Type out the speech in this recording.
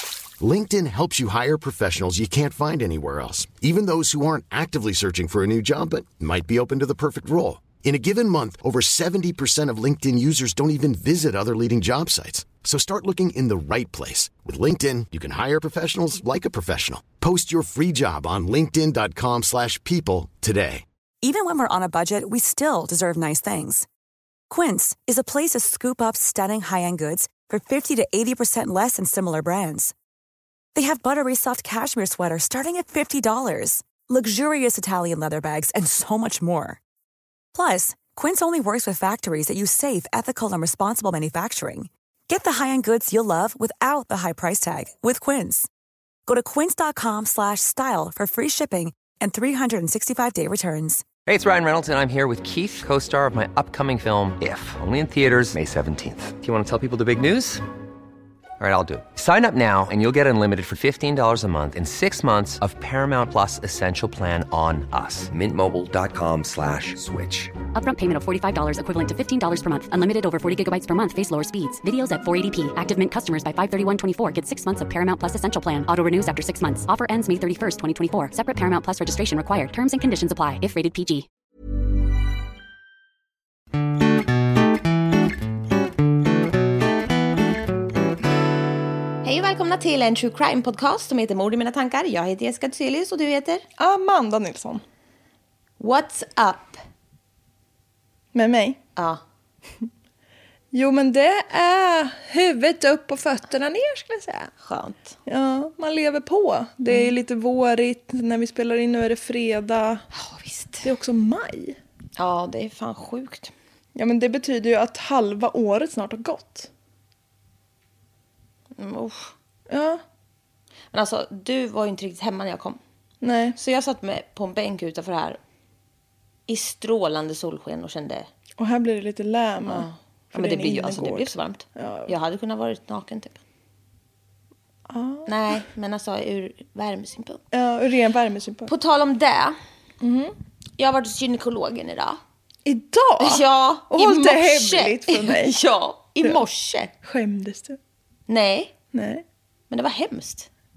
LinkedIn helps you hire professionals you can't find anywhere else, even those who aren't actively searching for a new job but might be open to the perfect role. In a given month, over 70% of LinkedIn users don't even visit other leading job sites. So start looking in the right place. With LinkedIn, you can hire professionals like a professional. Post your free job on linkedin.com slash people today. Even when we're on a budget, we still deserve nice things. Quince is a place to scoop up stunning high-end goods for 50 to 80% less than similar brands. They have buttery soft cashmere sweaters starting at $50, luxurious Italian leather bags, and so much more. Plus, Quince only works with factories that use safe, ethical, and responsible manufacturing. Get the high-end goods you'll love without the high price tag with Quince. Go to quince.com slash style for free shipping and 365-day returns. Hey, it's Ryan Reynolds, and I'm here with Keith, co star of my upcoming film, If, only in theaters, May 17th. Do you want to tell people the big news? All right, I'll do it. Sign up now and you'll get unlimited for $15 a month in six months of Paramount Plus Essential Plan on us. Mintmobile.com slash switch. Upfront payment of $45 equivalent to $15 per month. Unlimited over 40 gigabytes per month. Face lower speeds. Videos at 480p. Active Mint customers by 531.24 get six months of Paramount Plus Essential Plan. Auto renews after six months. Offer ends May 31st, 2024. Separate Paramount Plus registration required. Terms and conditions apply if rated PG. Hej och välkomna till en true crime podcast som heter Mord i mina tankar. Jag heter Jessica Thyselius och du heter? Amanda Nilsson. What's up? Med mig? Ja. Jo, men det är huvudet upp och fötterna ner skulle jag säga. Skönt. Ja, man lever på. Det är lite vårigt. När vi spelar in nu är det fredag. Ja, visst. Det är också maj. Ja, det är fan sjukt. Ja, men det betyder ju att halva året snart har gått. Mm, usch. Ja, Men alltså, du var ju inte riktigt hemma när jag kom. nej. Så jag satt med på en bänk utanför här i strålande solsken och kände... Och här blir det lite läma. Ja, för men det, blir ju, alltså, det blev så varmt. Ja. Jag hade kunnat varit naken typ. Nej, men alltså ur värmesynpunkt. Ja, ur ren värmesynpunkt. På tal om det. Jag har varit hos gynekologen idag. Idag? Ja, Och i hållit det hemligt för mig. ja, i morse. Skämdes du? Nej, Nej. men det var hemskt.